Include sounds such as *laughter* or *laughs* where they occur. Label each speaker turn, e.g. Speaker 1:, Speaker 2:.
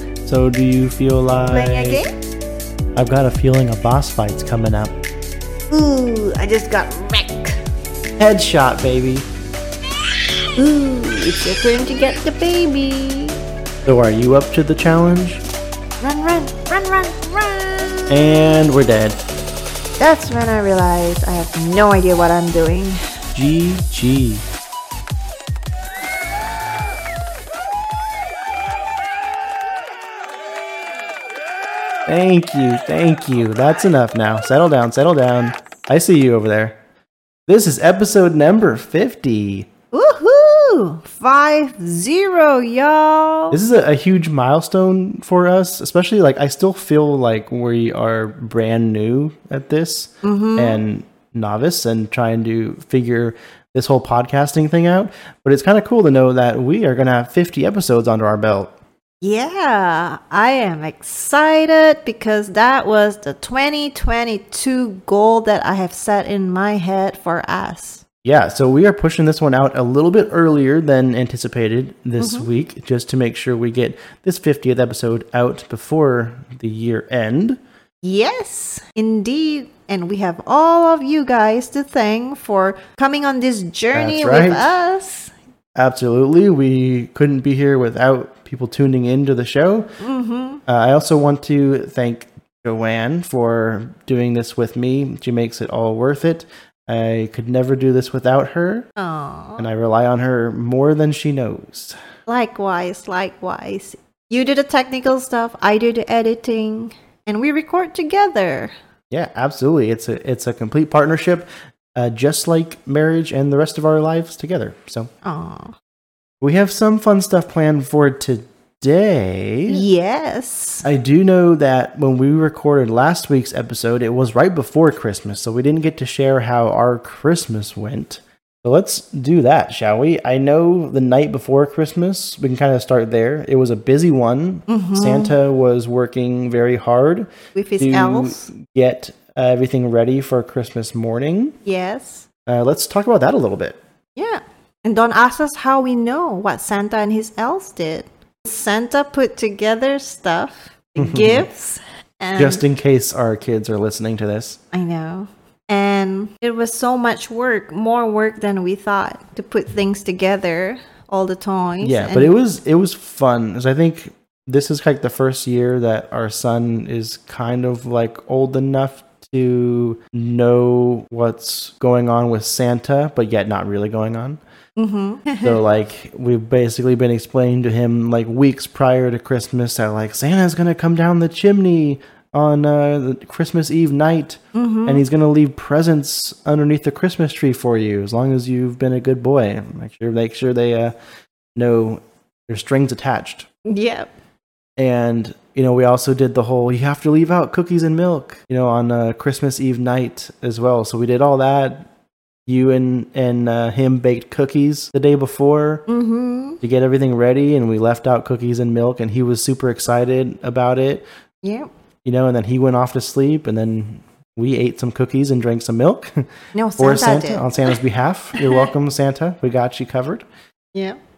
Speaker 1: So, do you feel like
Speaker 2: Playing a game?
Speaker 1: I've got a feeling a boss fight's coming up?
Speaker 2: Ooh, I just got wrecked.
Speaker 1: Headshot, baby.
Speaker 2: Ooh, it's your turn to get the baby.
Speaker 1: So, are you up to the challenge?
Speaker 2: Run, run, run, run, run.
Speaker 1: And we're dead.
Speaker 2: That's when I realized I have no idea what I'm doing.
Speaker 1: GG. Thank you, thank you. That's enough now. Settle down, settle down. I see you over there. This is episode number 50.
Speaker 2: Woohoo! Five zero, y'all.
Speaker 1: This is a, a huge milestone for us, especially like I still feel like we are brand new at this mm-hmm. and novice and trying to figure this whole podcasting thing out. But it's kind of cool to know that we are going to have 50 episodes under our belt.
Speaker 2: Yeah, I am excited because that was the 2022 goal that I have set in my head for us.
Speaker 1: Yeah, so we are pushing this one out a little bit earlier than anticipated this mm-hmm. week, just to make sure we get this 50th episode out before the year end.
Speaker 2: Yes, indeed. And we have all of you guys to thank for coming on this journey
Speaker 1: right.
Speaker 2: with us.
Speaker 1: Absolutely. We couldn't be here without people tuning into the show.
Speaker 2: Mm-hmm.
Speaker 1: Uh, I also want to thank Joanne for doing this with me. She makes it all worth it. I could never do this without her,
Speaker 2: Aww.
Speaker 1: and I rely on her more than she knows.
Speaker 2: Likewise, likewise. You do the technical stuff, I do the editing, and we record together.
Speaker 1: Yeah, absolutely. It's a it's a complete partnership, uh, just like marriage and the rest of our lives together. So
Speaker 2: Aww.
Speaker 1: we have some fun stuff planned for today.
Speaker 2: Yes.
Speaker 1: I do know that when we recorded last week's episode, it was right before Christmas, so we didn't get to share how our Christmas went. So let's do that, shall we? I know the night before Christmas, we can kind of start there. It was a busy one. Santa was working very hard
Speaker 2: With his
Speaker 1: to
Speaker 2: elves.
Speaker 1: get everything ready for Christmas morning.
Speaker 2: Yes.
Speaker 1: Uh, let's talk about that a little bit.
Speaker 2: Yeah. And don't ask us how we know what Santa and his elves did. Santa put together stuff, *laughs* gifts, and
Speaker 1: Just in case our kids are listening to this.
Speaker 2: I know. And it was so much work, more work than we thought to put things together, all the toys.
Speaker 1: Yeah, but it was it was fun because I think this is like the first year that our son is kind of like old enough to know what's going on with Santa, but yet not really going on.
Speaker 2: Mm-hmm.
Speaker 1: So *laughs* like we've basically been explaining to him like weeks prior to Christmas that like Santa's gonna come down the chimney on uh, the Christmas Eve night,
Speaker 2: Mm-hmm.
Speaker 1: and he's gonna leave presents underneath the Christmas tree for you as long as you've been a good boy. Make sure make sure they uh, know there's strings attached.
Speaker 2: Yep.
Speaker 1: And you know, we also did the whole you have to leave out cookies and milk, you know, on uh, Christmas Eve night as well. So we did all that. You and and uh, him baked cookies the day before
Speaker 2: Mm-hmm.
Speaker 1: to get everything ready, and we left out cookies and milk, and he was super excited about it,
Speaker 2: Yep.
Speaker 1: you know. And then he went off to sleep, and then we ate some cookies and drank some milk *laughs*
Speaker 2: No, Santa,
Speaker 1: Santa
Speaker 2: did.
Speaker 1: on Santa's *laughs* behalf. You're welcome, Santa. We got you covered.
Speaker 2: Yeah.